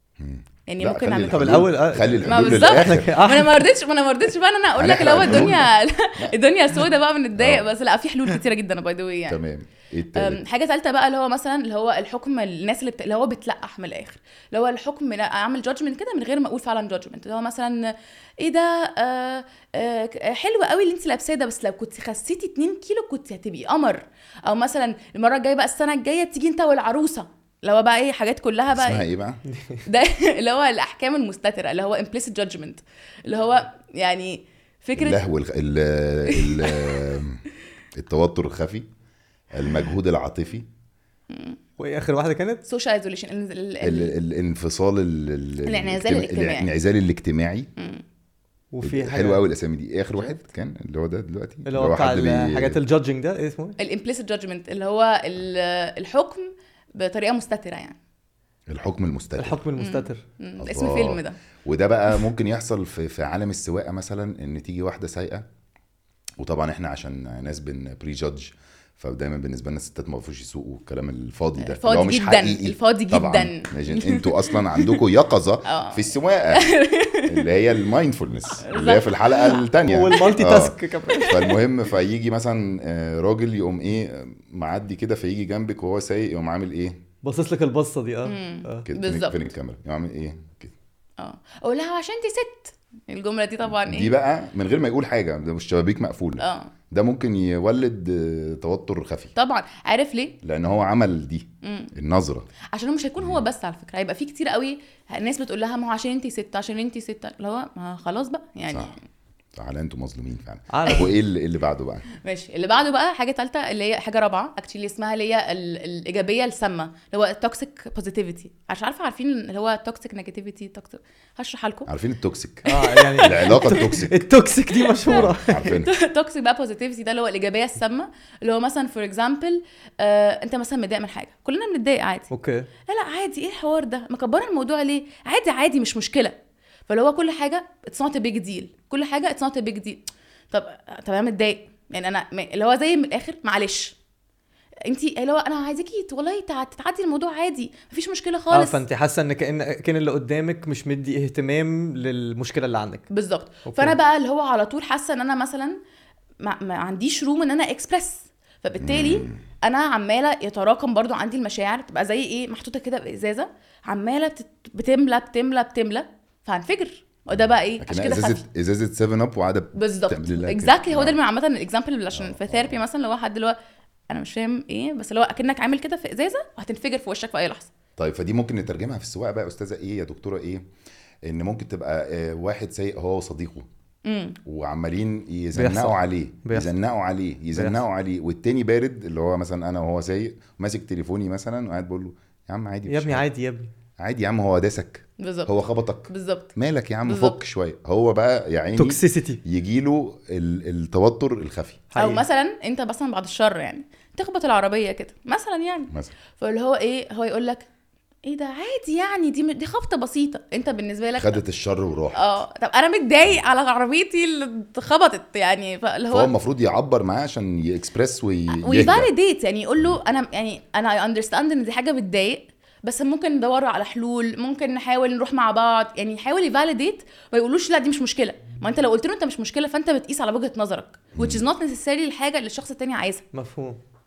مم. يعني لا، ممكن خلي نعمل طب الحلول- الأول، آه. خلي ما الحلول بالظبط. للاخر ما انا آه، ما رضيتش ما انا ما رضيتش بقى ان انا اقول لك اللي هو هنحرق الدنيا الدنيا سودة بقى بنتضايق بس لا في حلول كتيره جدا باي ذا واي يعني تمام ايه التالت أم، حاجه ثالثه بقى اللي هو مثلا اللي هو الحكم الناس اللي, بت... اللي هو بتلقح من الاخر اللي هو الحكم لا اعمل جادجمنت كده من غير ما اقول فعلا جادجمنت اللي هو مثلا ايه ده آه آه ك- حلو قوي اللي انت لابساه ده بس لو كنت خسيتي 2 كيلو كنت هتبقي قمر او مثلا المره الجايه بقى السنه الجايه تيجي انت والعروسه اللي هو بقى ايه حاجات كلها بقى اسمها ايه بقى؟ ده اللي هو الاحكام المستتره اللي هو implicit judgment اللي هو يعني فكره اللهو الغ... ال... ال... التوتر الخفي المجهود العاطفي وايه اخر واحده كانت؟ social isolation ال- ال- ال... ال- ال- الانفصال ال... ال- الانعزال الاجتماع- الاجتماعي. الانعزال الاجتماعي وفي حاجه حلو قوي الاسامي دي ايه اخر واحد كان اللي هو ده دلوقتي اللي هو بتاع حد بي- الحاجات الجادجنج ده ايه اسمه؟ ال- implicit judgment اللي هو ال- الحكم بطريقه مستتره يعني الحكم المستتر الحكم المستتر مم، الله. ده اسم فيلم ده وده بقى ممكن يحصل في في عالم السواقه مثلا ان تيجي واحده سايقه وطبعا احنا عشان ناس بن بري جادج فدايما بالنسبه لنا الستات ما بيعرفوش يسوقوا الكلام الفاضي ده الفاضي اللي هو مش جداً، حقيقي. الفاضي طبعاً. جداً. عشان انتوا اصلا عندكم يقظه آه. في السواقه اللي هي المايندفولنس اللي هي في الحلقه الثانيه والمالتي آه. تاسك كمان فالمهم فيجي مثلا آه، راجل يقوم ايه معدي كده فيجي جنبك وهو سايق يقوم عامل ايه باصص لك البصه دي اه آه. كده بالظبط. فين الكاميرا يقوم عامل ايه كده اه اقول لها عشان دي ست الجمله دي طبعا دي ايه بقى من غير ما يقول حاجه ده مش شبابيك مقفوله اه ده ممكن يولد آه، توتر خفي طبعا عارف ليه لان هو عمل دي النظره عشان هو مش هيكون هو بس على فكره هيبقى في كتير قوي ناس بتقول لها ما هو عشان انت ست عشان انت ست اللي هو ما خلاص بقى يعني صح تعالى انتوا مظلومين فعلا على- طب وايه اللي, اللي بعده بقى ماشي اللي بعده بقى حاجه ثالثه اللي هي حاجه رابعه اكشلي اسمها اللي هي ال- الايجابيه السامه اللي هو توكسيك بوزيتيفيتي عشان عارفه عارفين اللي هو توكسيك نيجاتيفيتي توكسيك هشرح لكم عارفين التوكسيك اه يعني العلاقه التوكسيك التوكسيك دي مشهوره عارفينها توكسيك بقى بوزيتيفيتي ده اللي هو الايجابيه السامه اللي هو مثلا فور اكزامبل انت مثلا آه، متضايق من حاجه كلنا بنتضايق عادي اوكي لا لا عادي ايه الحوار ده مكبره الموضوع ليه عادي عادي مش مشكله فاللي هو كل حاجه اتس نوت بيج ديل كل حاجه اتس نوت بيج ديل طب طب انا متضايق يعني انا م- اللي هو زي من الاخر معلش انت اللي هو انا عايزاكي ت- والله تع- تتعدي الموضوع عادي مفيش مشكله اه خالص فانت حاسه ان كان كان اللي قدامك مش مدي اهتمام للمشكله اللي عندك بالظبط أوكي. فانا بقى اللي هو على طول حاسه ان انا مثلا ما, ما عنديش روم ان انا اكسبرس فبالتالي انا عماله يتراكم برضو عندي المشاعر بتبقى زي ايه محطوطه كده بازازه عماله بتت- بتملى بتملى بتملى فهنفجر وده بقى ايه عشان لكنها كده خفي. ازازه ازازه 7 اب وقاعده بالظبط تعمل لها كده. اكزاكتلي هو ده آه. اللي عامه الاكزامبل اللي عشان في ثيرابي مثلا لو حد اللي هو انا مش فاهم ايه بس اللي هو اكنك عامل كده في ازازه وهتنفجر في وشك في اي لحظه طيب فدي ممكن نترجمها في السواقه بقى يا استاذه ايه يا دكتوره ايه ان ممكن تبقى آه، واحد سايق هو وصديقه امم وعمالين بيحصل. يزنقوا عليه بيحصل. يزنقوا عليه بيحصل. يزنقوا عليه والتاني بارد اللي هو مثلا انا وهو سايق ماسك تليفوني مثلا وقاعد بقول له يا عم عادي يا مفيش ابني حاجة. عادي يا ابني عادي يا عم هو داسك بالظبط هو خبطك بالظبط مالك يا عم بالظبط. فك شويه هو بقى يا عيني توكسيسيتي يجي له التوتر الخفي او حقيقي. مثلا انت مثلا بعد الشر يعني تخبط العربيه كده مثلا يعني مثلا فاللي هو ايه هو يقول لك ايه ده عادي يعني دي دي خبطه بسيطه انت بالنسبه لك خدت الشر وراح اه طب انا متضايق على عربيتي اللي اتخبطت يعني فاللي فهو هو المفروض يعبر معاه عشان يكسبرس ويهدى ويفاليديت يعني يقول له انا يعني انا اي اندرستاند ان دي حاجه بتضايق بس ممكن ندور على حلول ممكن نحاول نروح مع بعض يعني يحاول يفاليديت ما يقولوش لا دي مش مشكله ما انت لو قلت له انت مش مشكله فانت بتقيس على وجهه نظرك which is not necessarily الحاجه اللي الشخص التاني عايزها مفهوم